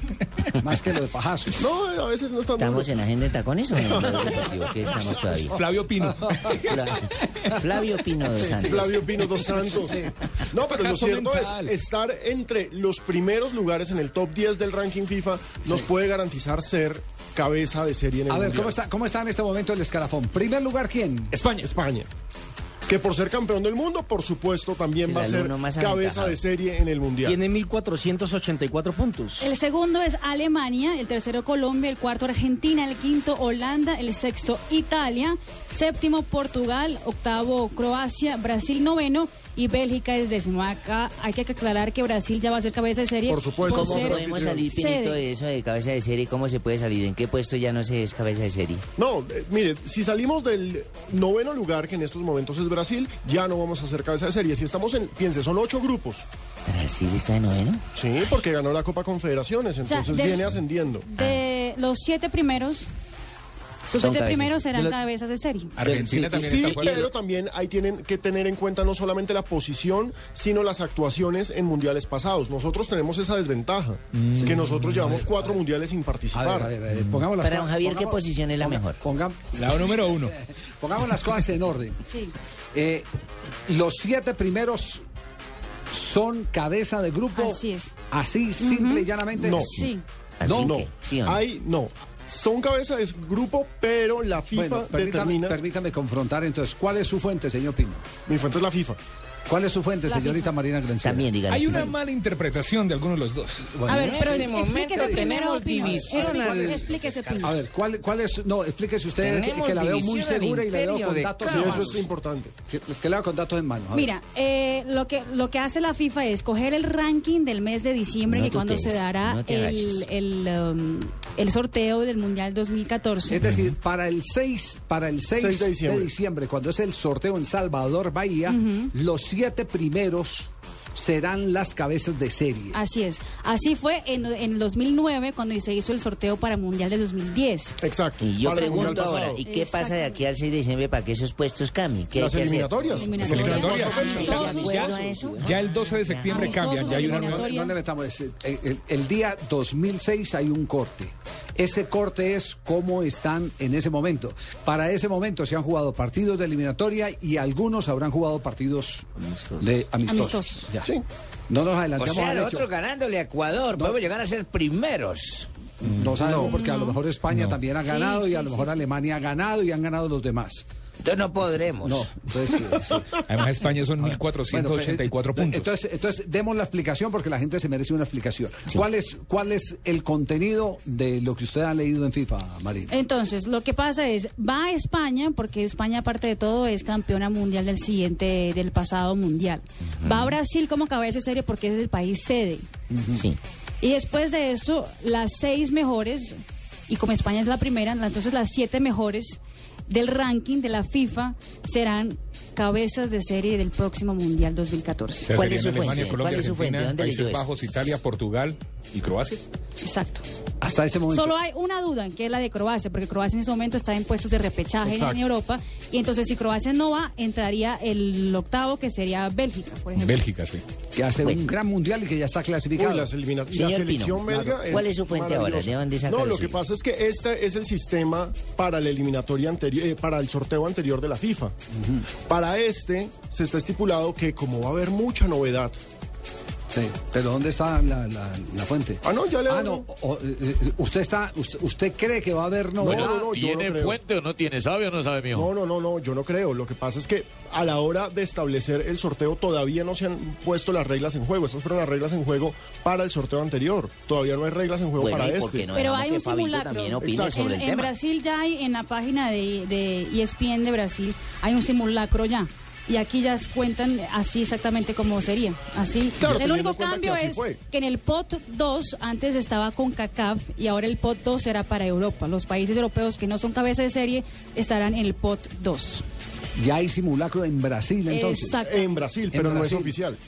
más que lo de pajazo. No, a veces no están ¿Estamos en la agenda de tacones o no? ¿Qué estamos todavía? Flavio Pino. Fla- Flavio Pino de Santos. Flavio Pino dos Santos. Sí. No, pero lo Pajazo cierto mental. es estar entre los primeros lugares en el top 10 del ranking FIFA nos puede garantizar ser cabeza de serie en el A ver, Mundial. ¿cómo está, ¿cómo está en este momento el escalafón? Primer lugar, ¿quién? España. España. Que por ser campeón del mundo, por supuesto, también Es va a el ser alumno más cabeza aventajado. de serie en el Mundial. Tiene 1.484 puntos. El segundo es Alemania, el tercero Colombia, el cuarto Argentina, el quinto Holanda, el sexto Italia, séptimo Portugal, octavo Croacia, Brasil noveno y Bélgica es décimo. Acá hay que aclarar que Brasil ya va a ser cabeza de serie. Por supuesto, por ¿cómo ¿Cómo ser podemos salir pinito sede. de eso de cabeza de serie? ¿Cómo se puede salir? ¿En qué puesto ya no se es cabeza de serie? No, eh, mire, si salimos del noveno lugar, que en estos momentos es Brasil, ya no vamos a hacer cabeza de serie. Si estamos en, piense, son ocho grupos. ¿Brasil está de noveno? Sí, porque ganó la Copa Confederaciones, sea, entonces del- viene ascendiendo. De los siete primeros, Son los siete cabezas. primeros serán De la- cabezas de serie. Ah, Argentina también Sí, está fuera. pero también ahí tienen que tener en cuenta no solamente la posición, sino las actuaciones en mundiales pasados. Nosotros tenemos esa desventaja, que nosotros llevamos cuatro mundiales sin A participar. ver, Mm. a ver, a ver, pongamos las Para cosas- don Javier, ¿qué pongamos- posición es la ponga- mejor? ponga- La número uno. pongamos las cosas en orden. Sí. Eh, los siete primeros son cabeza de grupo. Así es. Así, simple y llanamente. No. Sí. Así No, No, que, ¿sí o no? hay, no. Son cabeza de grupo, pero la FIFA Bueno, permítame, determina. permítame confrontar entonces. ¿Cuál es su fuente, señor Pino? Mi fuente es la FIFA. ¿Cuál es su fuente, La señorita FIFA. Marina Glencera? También, dígale. Hay una mala interpretación de alguno de los dos. A ver, pero este es- momento explíquese primero, tenemos Pino. división Explí- al- Explíquese, Pino. A ver, ¿cuál, cuál es? No, explíquese usted que, Tenemos que la veo muy división al segura y la veo interior con de datos Sí, en eso mano. es importante. Que, que la veo con datos en mano. a ver. Mira, eh, lo que lo que hace la FIFA es coger el ranking del mes de diciembre, No que te cuando se pegues, dará no te agaches. el, el, um, el sorteo del Mundial 2014. Es decir, para el 6, para el 6, Seis de, de diciembre. diciembre. cuando es el sorteo en Salvador Bahía, los siete primeros serán las cabezas de serie. Así es. Así fue en, en 2009 cuando se hizo el sorteo para el Mundial de 2010. Exacto. Y yo Para el Mundial pregunto ahora, pasado. ¿y qué pasa de aquí al 6 de diciembre para que esos puestos cambien? ¿Qué hay Las que hacer? eliminatorias. Eliminatorias. Las eliminatorias. Ah, O sea, amistosos, ya- bueno, eso. ya, el 12 de septiembre Amistosos, cambian. Ya hay una nueva. eliminatorias. No le metamos ese. El, el- el día 2006 hay un corte. Ese corte es cómo están en ese momento. Para ese momento se han jugado partidos de eliminatoria y algunos habrán jugado partidos de amistosos. Amistosos. Ya. Sí. No nos O adelantamos sea, al hecho. nosotros ganándole a Ecuador, podemos llegar a ser primeros. No sabemos, porque a lo mejor España No. también ha Sí, ganado y sí, a lo mejor sí. Alemania ha ganado y han ganado los demás. Entonces no podremos. No, entonces sí, sí. Además, España son Bueno, 1484 pues, puntos. Entonces, entonces, demos la explicación porque la gente se merece una explicación. ¿Cuál, es, ¿Cuál es el contenido de lo que usted ha leído en FIFA, Marina? Entonces, lo que pasa es, va a España, porque España, aparte de todo, es campeona mundial del siguiente, del pasado mundial. Va a Brasil como cabeza de serie porque es el país sede. Sí. Y después de eso, las seis mejores, y como España es la primera, la- entonces las siete mejores del ranking de la FIFA serán cabezas de serie del próximo Mundial 2014. O sea, ¿Cuál serían es su Alemania, fuente? Colombia, ¿Cuál es su fuente? Argentina, ¿Dónde leyó Países eso? Bajos, Italia, Portugal y Croacia. Exacto. Hasta este momento. Solo hay una duda, que es la de Croacia, porque Croacia en ese momento está en puestos de repechaje Exacto. en Europa, y entonces si Croacia no va, entraría el octavo, que sería Bélgica, pues. por ejemplo. Bélgica, sí. Que hace Bueno. un gran mundial y que ya está clasificado. Uy, las elimina- y la Señor selección Pino, belga claro. ¿cuál es su fuente maravillosa. ahora? ¿De dónde saca No, lo lo que suyo? pasa es que este es el sistema para la eliminatoria anterior, eh, para el sorteo anterior de la FIFA. Para este se está estipulado que como va a haber mucha novedad, Sí, pero ¿dónde está la, la- la fuente? Ah, no, ya le Ah, no, hablo. o- eh, usted, está, usted, usted cree que va a haber No, novedad. no, no, yo no creo. o no tiene? ¿Sabe o no sabe, mijo? No, no, no, no, yo no creo. Lo que pasa es que a la hora de establecer el sorteo todavía no se han puesto las reglas en juego. Estas fueron las reglas en juego para el sorteo anterior. Todavía no hay reglas en juego Bueno, para ¿y por este. qué no? Pero Bueno, hay que un Fabito simulacro. también opine Exacto. sobre en, el en tema. Brasil ya hay, en la página de, de E ESPN de Brasil, hay un simulacro ya. Y aquí ya cuentan así exactamente como sería. Así. Claro, el teniendo en único cuenta cambio que así es fue. que en el POT 2 antes estaba con CACAF y ahora el POT 2 será para Europa. Los países europeos que no son cabeza de serie estarán en el POT 2. Ya hay simulacro en Brasil, entonces. Exacto. En Brasil, pero En no Brasil. es oficial.